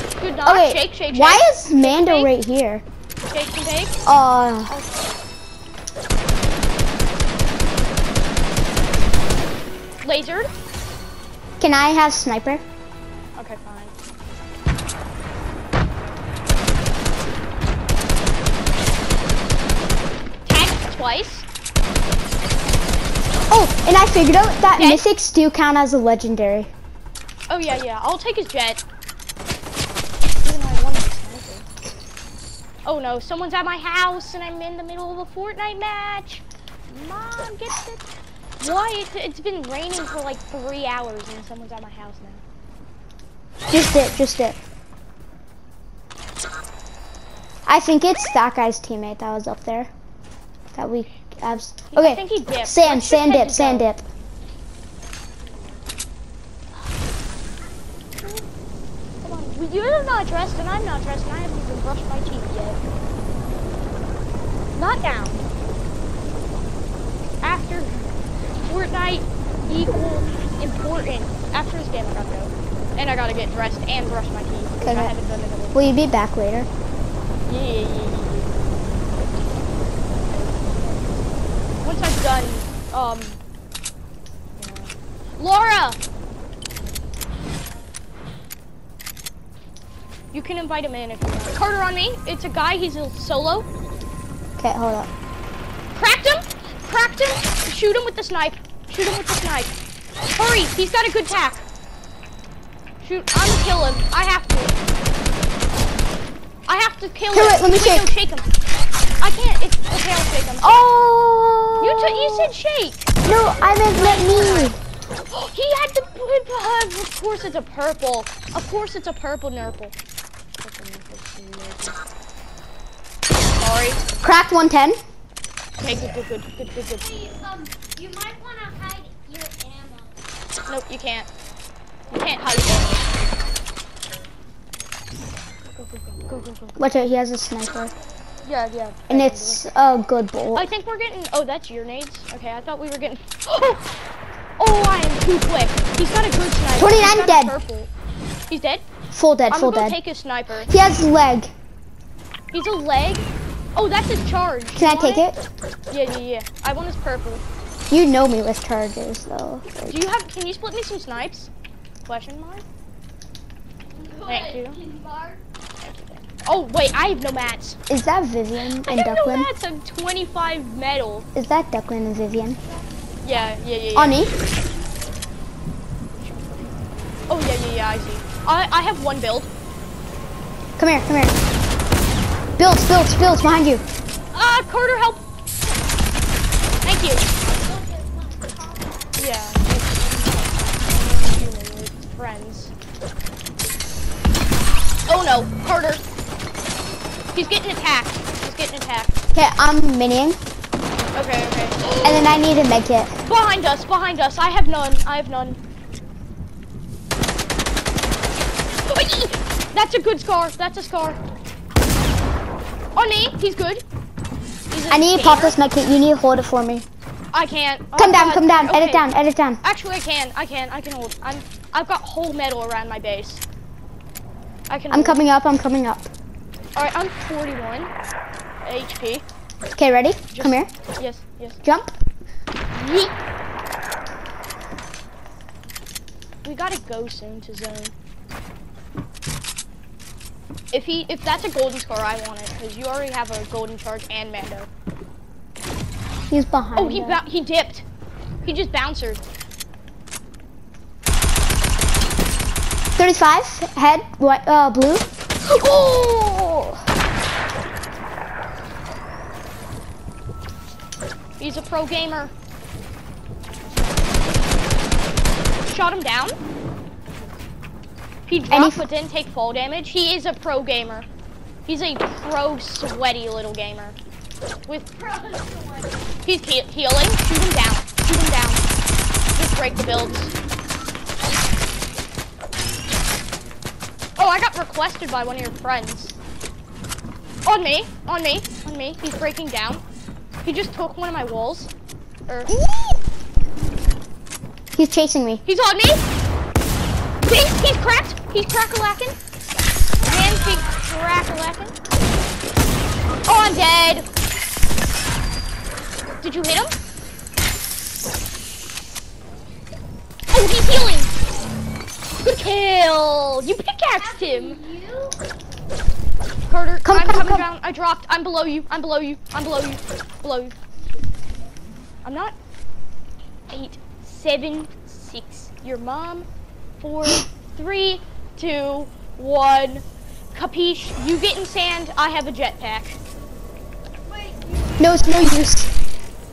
Good knock. Okay, Shake, shake, shake. why is Mando shake. right here? Shake and take. Uh, Lasered. can I have sniper? Okay, fine. Tagged twice. Oh, and I figured out that Okay. mythics do count as a legendary. Oh yeah, yeah. I'll take his jet. Even though I won the sniper. Oh no, someone's at my house and I'm in the middle of a Fortnite match. Mom, get it. Why? It's, it's been raining for like three hours and someone's at my house now. Just it, just it. I think it's that guy's teammate that was up there. That we have. I Okay, think he dipped. sand, sand dip, sand dip. Come on. You're not dressed and I'm not dressed and I haven't even brushed my teeth yet. Not down. After Fortnite equal important. After this game I gotta go. And I gotta get dressed and brush my teeth. Which I haven't done in a Will you be back later? Yeah, yeah, yeah, yeah. Once I'm done, um. Laura! You can invite him in if you want. Carter on me. It's a guy. He's a solo. Okay, hold up. Cracked him. Cracked him. Shoot him with the snipe. Shoot him with the snipe. Hurry. He's got a good tack. Shoot. I'm gonna kill him. I have to. I have to kill Here, him. wait, let me shake. shake him. I can't. It's okay. I'll shake him. Oh! You, t- you said shake. No, I meant let me. He had the. Of course, it's a purple. Of course, it's a purple nurple. Sorry. Cracked 110. Okay, good, good, good, good, good, good. Um, you might want to hide your ammo. Nope, you can't. You can't hide it. Go, go, go. Watch out, he has a sniper. Yeah, yeah. And it's a good bolt. I think we're getting. Oh, that's your nades. Okay, I thought we were getting. Oh, oh I am too quick. He's got a good sniper. 29 He's dead. Purple. He's dead. Full dead, I'm full gonna dead. take his sniper. He has leg. He's a leg. Oh, that's his charge. Can I take want it? Yeah, yeah, yeah. I want his purple. You know me with charges, though. Like, Do you have? Can you split me some snipes? Question mark. Thank you. Oh wait, I have no mats. is that Vivian and I and have no Ducklin? mats. I'm 25 metal. Is that Ducklin and Vivian? Yeah, yeah, yeah. yeah. On me? Oh yeah, yeah, yeah. I see. I I have one build. Come here, come here. Builds, builds, builds behind you. Ah, Carter, help! Thank you. Yeah. Human with friends. Oh no, Carter. He's getting attacked. He's getting attacked. Okay, I'm mining. Okay, okay. And then I need a med kit. Behind us, behind us. I have none. I have none. That's a good scar. That's a scar. On me. He's good. He's I need to pop this med kit. You need to hold it for me. I can't. Oh, Come down, God. come down. Edit down, edit down. Actually, I can. I can. I can hold. I'm. I've got whole metal around my base. I can. I'm hold. coming up, I'm coming up. All right. I'm 41 HP. Okay, ready? Come here. Yes. Yes. Jump. Yeet. We gotta go soon to zone. If he, if that's a golden scar, I want it because you already have a golden charge and Mando. He's behind Oh, he he dipped. He just bouncered. 35, head, white, uh, blue. Oh! He's a pro gamer. Shot him down. He dropped but didn't take fall damage. He is a pro gamer. He's a pro sweaty little gamer. With he's he- healing. Shoot him down. Shoot him down. With break the builds. Oh, I got requested by one of your friends. On me, on me, on me. He's breaking down. He just took one of my walls. Or He's chasing me. he's on me. See, he's cracked. He's crack-a-lacking. Man, he's crack-a-lacking. Did you hit him? Oh, he's healing. Good kill. You pickaxed him. Carter, Come, I'm come, coming come. down. I dropped. I'm below you. I'm below you. I'm below you. Below you. I'm not. Eight, seven, six. Your mom. Four, three, two, one. Capiche? You get in sand. I have a jetpack. No, it's no use.